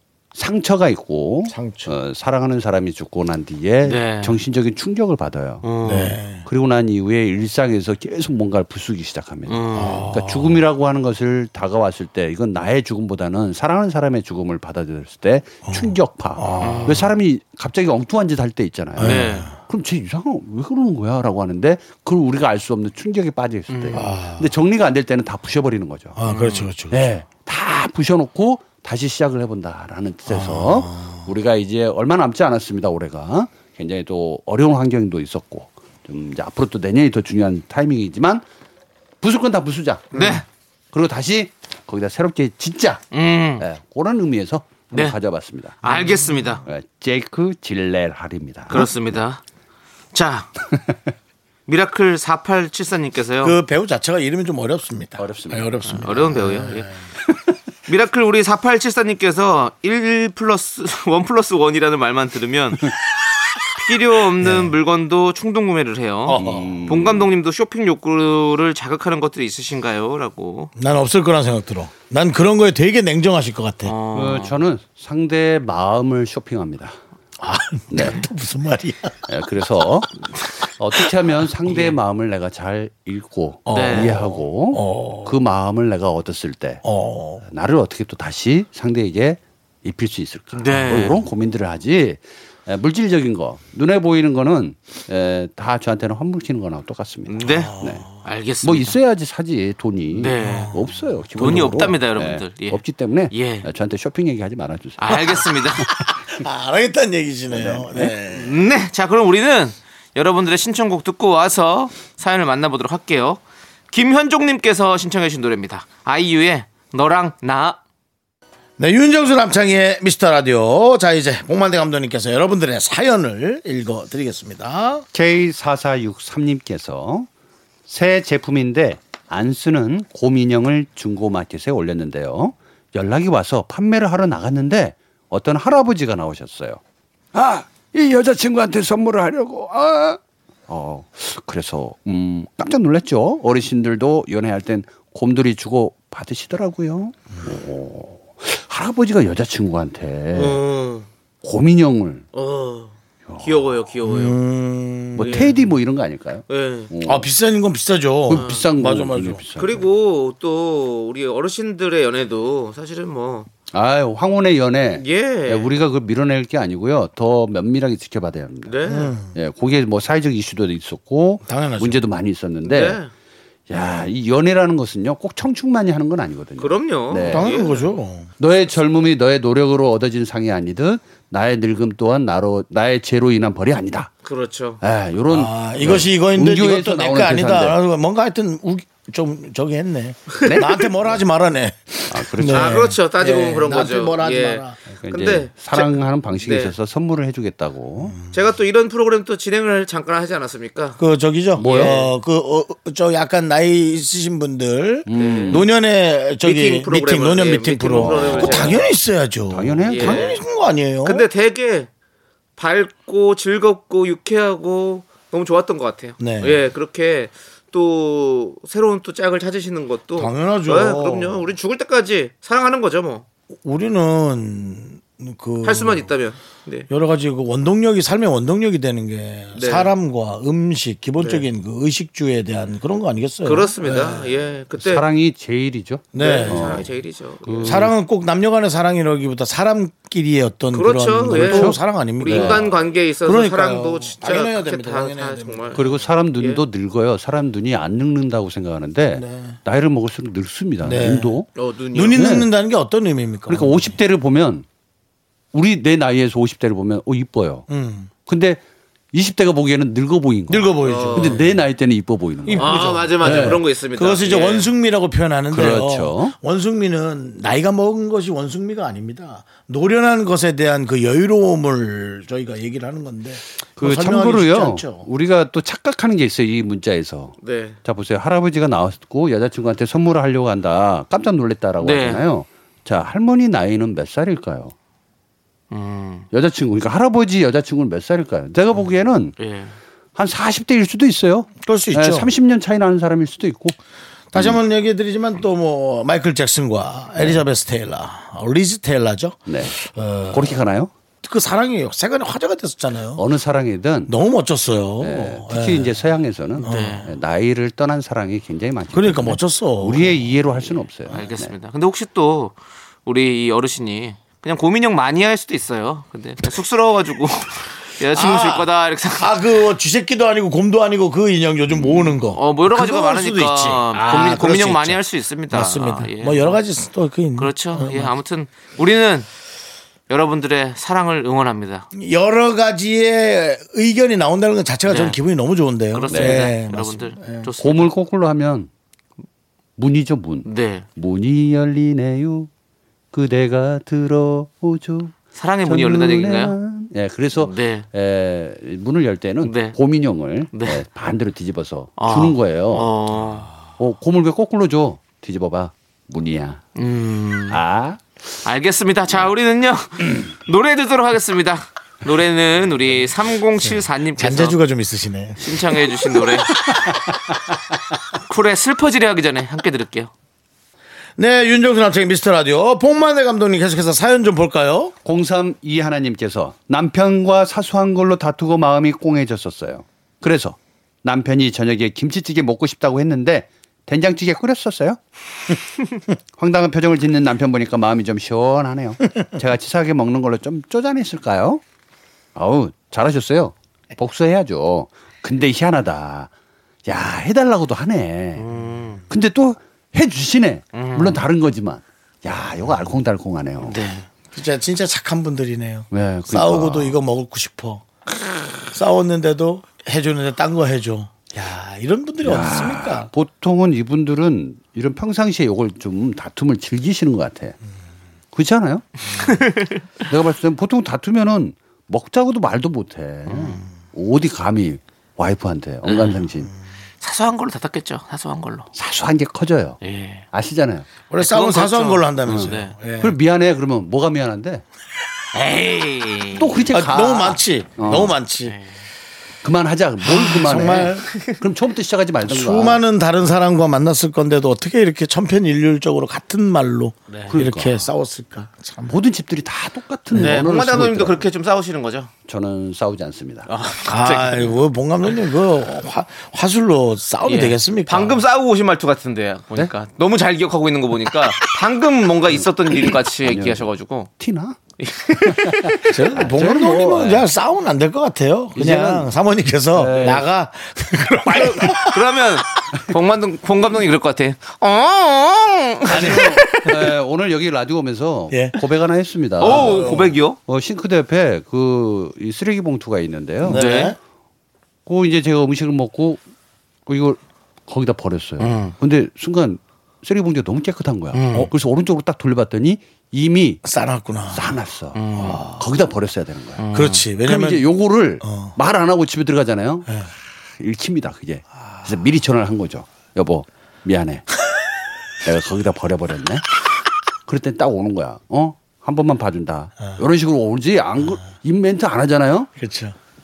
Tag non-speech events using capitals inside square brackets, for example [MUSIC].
상처가 있고 상처. 어, 사랑하는 사람이 죽고 난 뒤에 네. 정신적인 충격을 받아요. 어. 네. 그리고 난 이후에 일상에서 계속 뭔가를 부수기 시작합니다. 그러니까 죽음이라고 하는 것을 다가왔을 때 이건 나의 죽음보다는 사랑하는 사람의 죽음을 받아들였을 때 충격파. 왜 사람이 갑자기 엉뚱한 짓 할 때 있잖아요. 네. 그럼 쟤 이상한 왜 그러는 거야? 라고 하는데 그걸 우리가 알 수 없는 충격에 빠져있을 때. 근데 정리가 안 될 때는 다 부셔버리는 거죠. 아, 그렇죠, 그렇죠. 그렇죠. 네. 다 부셔놓고 다시 시작을 해본다라는 뜻에서 아. 우리가 이제 얼마 남지 않았습니다 올해가 굉장히 또 어려운 환경도 있었고 좀 이제 앞으로 또 내년이 더 중요한 타이밍이지만 부술 건 다 부수자. 네. 그리고 다시 거기다 새롭게 짓자. 음. 네, 그런 의미에서 한번 네. 가져봤습니다. 알겠습니다. 네, 제이크 질렐 할입니다. 그렇습니다. [LAUGHS] 자. 미라클 4874님께서요. 그 배우 자체가 이름이 좀 어렵습니다. 어렵습니다. 네, 어렵습니다. 어려운 배우요. [LAUGHS] 예. 미라클 우리 4874님께서 1 플러스 [LAUGHS] 1 플러스 1이라는 말만 들으면 필요 없는 물건도 충동 구매를 해요. 본 감독님도 쇼핑 욕구를 자극하는 것들이 있으신가요? 라고. 난 없을 거란 생각 들어. 난 그런 거에 되게 냉정하실 것 같아. 어, 저는 상대의 마음을 쇼핑합니다. 아, 네. [LAUGHS] 또 무슨 말이야. 예, 그래서 어떻게 하면 예. 상대의 마음을 내가 잘 읽고 네. 이해하고 어. 그 마음을 내가 얻었을 때 어. 나를 어떻게 또 다시 상대에게 입힐 수 있을까 네. 뭐 이런 고민들을 하지 예, 물질적인 거 눈에 보이는 거는 예, 다 저한테는 환불키는 거나 똑같습니다. 네. 알겠습니다. 뭐 있어야지 사지 돈이 네. 없어요. 돈이 기본적으로. 없답니다, 여러분들. 예, 예. 없기 때문에 예. 저한테 쇼핑 얘기하지 말아주세요. 알겠습니다. [LAUGHS] 아, 알겠다는 얘기시네요. 네. 네. 자, 그럼 우리는 여러분들의 신청곡 듣고 와서 사연을 만나보도록 할게요. 김현종님께서 신청해주신 노래입니다. 아이유의 너랑 나. 네, 윤정수 남창희의 미스터 라디오. 자, 이제 복만대 감독님께서 여러분들의 사연을 읽어드리겠습니다. K4463님께서 새 제품인데 안 쓰는 곰인형을 중고마켓에 올렸는데요. 연락이 와서 판매를 하러 나갔는데 어떤 할아버지가 나오셨어요. 아, 이 여자친구한테 선물을 하려고. 아. 어, 그래서 음, 깜짝 놀랐죠. 어르신들도 연애할 땐 곰돌이 주고 받으시더라고요. 오, 할아버지가 여자친구한테 어. 곰인형을 귀여워요, 귀여워요. 뭐 테디 뭐 이런 거 아닐까요? 예. 음. 아, 비싼 건 비싸죠. 그 비싼 거. 어, 맞아, 맞아. 비싼 거. 그리고 또 우리 어르신들의 연애도 사실은 뭐 아유, 황혼의 연애. 예. 우리가 그 밀어낼 게 아니고요. 더 면밀하게 지켜봐야 합니다. 네. 예, 그게 뭐 사회적 이슈도 있었고 당연하죠. 문제도 많이 있었는데 네. 야, 이 연애라는 것은요. 꼭 청춘만이 하는 건 아니거든요. 그럼요. 예, 네. 당연히 그거죠. 너의 젊음이 너의 노력으로 얻어진 상이 아니듯 나의 늙음 또한 나로 나의 죄로 인한 벌이 아니다. 그렇죠. 예, 요런 아, 이것이 이거인데 운교에서 이것도 내 나오는 거 아니다. 대사인데. 라고 뭔가 하여튼 우, 좀 저기 [LAUGHS] 했네. 나한테 뭐라 하지 말아네. 네. 아, 그렇죠. 아, 그렇죠. 따지고 보면 그런 나한테 거죠. 뭐라 하지 예. 마라. 그러니까 근데 이제 사랑하는 방식에 네. 있어서 선물을 해주겠다고. 음. 제가 또 이런 프로그램 또 진행을 잠깐 하지 않았습니까? 그 저기죠. 뭐요? 어, 그저 약간 나이 있으신 분들 음. 노년의 저기 음. 미팅 미팅, 프로그램을, 노년 예, 미팅 미팅 프로. 프로그램을 그 제가. 당연히 있어야죠. 당연해요. 예. 당연히 있는 거 아니에요. 근데 되게 밝고 즐겁고 유쾌하고 너무 좋았던 것 같아요. 네. 예, 그렇게 또 새로운 또 짝을 찾으시는 것도 당연하죠. 예, 그럼요. 우리 죽을 때까지 사랑하는 거죠, 뭐. 우리는 그 할 수만 있다면. 네. 여러 가지 그 원동력이 삶의 원동력이 되는 게 네. 사람과 음식 기본적인 그 의식주에 대한 그런 거 아니겠어요? 그렇습니다. 예. 그때 사랑이 제일이죠. 네. 네, 음. 사랑이 제일이죠. 그 사랑은 꼭 남녀간의 사랑이라기보다 사람끼리의 어떤 그런 그렇죠. 예. 사랑 아닙니까? 우리 인간 관계에 있어서 그러니까요. 사랑도 진짜 당연해야 그렇게 됩니다. 다, 당연해야 다 됩니다. 정말 그리고 사람 눈도 예. 늙어요. 사람 눈이 안 늙는다고 생각하는데 나이를 먹을수록 늙습니다. 네. 눈도. 어, 눈이 눈이 네. 늦는다는 게 어떤 의미입니까? 그러니까 50대를 보면 우리 내 나이에서 50대를 보면 어 이뻐요. 음. 근데 20대가 보기에는 늙어 보인 거. 늙어 보이죠. 근데 내 나이 때는 이뻐 보이는 거. 아, 맞아 맞아. 그런 거 있습니다. 네. 그것을 이제 예. 원숭미라고 표현하는데요. 그렇죠. 원숭미는 나이가 먹은 것이 원숭미가 아닙니다. 노련한 것에 대한 그 여유로움을 저희가 얘기를 하는 건데. 그 뭐 설명하기 쉽지 참고로요. 않죠. 우리가 또 착각하는 게 있어요. 이 문자에서. 네. 자 보세요. 할아버지가 나왔고 여자친구한테 선물을 하려고 한다. 깜짝 놀랬다라고 네. 하잖아요. 자 할머니 나이는 몇 살일까요? 음. 여자친구 그러니까 할아버지 여자친구는 몇 살일까요? 내가 보기에는 예. 한 40대일 수도 있어요. 그럴 수 있죠. 30년 차이 나는 사람일 수도 있고. 다시 한번 얘기해 드리지만 또 뭐 마이클 잭슨과 에리자베스 테일러, 리즈 테일러죠. 어. 네. 그렇게 가나요? 그 사랑이 세간에 화제가 됐었잖아요. 어느 사랑이든 너무 멋졌어요. 네. 예, 예. 특히 이제 서양에서는 예, 나이를 떠난 사랑이 굉장히 많죠. 그러니까 멋졌어. 우리의 이해로 할 수는 없어요. 네. 알겠습니다. 근데 혹시 또 우리 이 어르신이 그냥 고민형 마니아일 수도 있어요. 근데 그냥 쑥스러워가지고 [LAUGHS] 여자친구 줄 거다 이렇게 생각. 아 그 쥐새끼도 아니고 곰도 아니고 그 인형 요즘 모으는 거. 어, 뭐 여러 가지가 그거 할 수도 많으니까 있지. 아, 고민, 그럴 고민형 수 많이 있죠. 할 수 있습니다. 맞습니다. 아, 예. 뭐 여러 가지 음, 또그 있는. 그렇죠. 예, 아무튼 우리는 여러분들의 사랑을 응원합니다. 네, 여러 가지의 의견이 나온다는 것 자체가 네. 저는 기분이 너무 좋은데요. 그렇습니다. 네, 여러분들 맞습니다. 좋습니다. 고물 거꾸로 하면 문이죠 문. 네, 문이 열리네요. 그대가 들어오죠. 사랑의 문이 열린다는 얘기인가요? 예, 그래서 네. 에, 문을 열 때는 네. 고민형을 네. 예, 반대로 뒤집어서 아. 주는 거예요. 어. 어, 고물 왜 거꾸로 줘? 뒤집어봐. 문이야. 음, 아, 알겠습니다. 자, 우리는요 노래 듣도록 하겠습니다. 노래는 우리 3074님께서 잔재주가 좀 있으시네. 신청해 주신 노래 쿨의 슬퍼지려 하기 전에 함께 들을게요 네, 윤정수 남창의 미스터 라디오 복만대 감독님 계속해서 사연 좀 볼까요? 032 하나님께서 남편과 사소한 걸로 다투고 마음이 꽁해졌었어요. 그래서 남편이 저녁에 김치찌개 먹고 싶다고 했는데 된장찌개 끓였었어요. [LAUGHS] 황당한 표정을 짓는 남편 보니까 마음이 좀 시원하네요. 제가 치사하게 먹는 걸로 좀 쪼잔했을까요? 아우 잘하셨어요. 복수해야죠. 근데 희한하다. 야 해달라고도 하네. 근데 또 해주시네. 물론 다른 거지만. 야 이거 알콩달콩하네요. 진짜 진짜 착한 분들이네요. 네, 그러니까. 싸우고도 이거 먹고 싶어. 싸웠는데도 해주는데 딴 거 해줘. 야 이런 분들이 어딨습니까? 아, 보통은 이분들은 이런 평상시에 요걸 좀 다툼을 즐기시는 것 같아. 그렇지 않아요? 음. 내가 봤을 땐 보통 다투면은 먹자고도 말도 못해. 음. 어디 감히 와이프한테 언감상신 사소한 걸로 다 닦겠죠 사소한 걸로 사소한 게 커져요. 예. 아시잖아요. 원래 싸움 은 그건 사소한 그렇죠. 걸로 한다면서요. 네. 예. 그럼 미안해 그러면 뭐가 미안한데 에이 또 그렇게 아, 가. 너무 많지. 어. 너무 네. 많지. 그만하자. 뭘 그만해? 아, 정말. 그럼 처음부터 시작하지 말던가. 수많은 다른 사람과 만났을 건데도 어떻게 이렇게 천편일률적으로 같은 말로 이렇게 그러니까. 싸웠을까? 참. 모든 집들이 다 똑같은 네, 언어를 홍마다 쓰고 님도 있더라고요. 그렇게 좀 싸우시는 거죠 저는 싸우지 않습니다. 아. 아이고 봉 감독님 그 화, 화술로 싸우면 예. 되겠습니까? 네? 방금 싸우고 오신 말투 같은데 보니까 너무 잘 기억하고 있는 거 보니까 방금 [LAUGHS] 뭔가 있었던 일 같이 얘기하셔가지고 티나? 저는 봉 저는 감독님은 뭐, 그냥 싸우면 안 될 것 같아요. 그냥 이제는- 네. 사모님께서 나가 그럼 빨리 그러면 봉만동 봉 감독님 그럴 것 같아 어 아니, 예, 오늘 여기 라디오 오면서 예. 고백 하나 했습니다. 오, 어, 고백이요 어, 싱크대 옆에 그, 이 쓰레기 봉투가 있는데요. 네. 네. 그 이제 제가 음식을 먹고 그 이걸 거기다 버렸어요. 근데 순간 쓰레기 봉투가 너무 깨끗한 거야. 어, 그래서 오른쪽으로 딱 돌려봤더니 이미 음. 싸놨구나. 싸놨어. 어, 거기다 버렸어야 되는 거야. 그렇지. 그럼 왜냐면 이제 요거를 어. 말 안 하고 집에 들어가잖아요. 예. 하, 읽힙니다 그게. 그래서 미리 전화를 한 거죠. 여보 [LAUGHS] 미안해. 내가 거기다 버려버렸네. 그랬더니 딱 오는 거야. 어? 한 번만 봐준다. 예. 이런 식으로 오지 안 그- 인멘트 안 하잖아요. 그렇죠.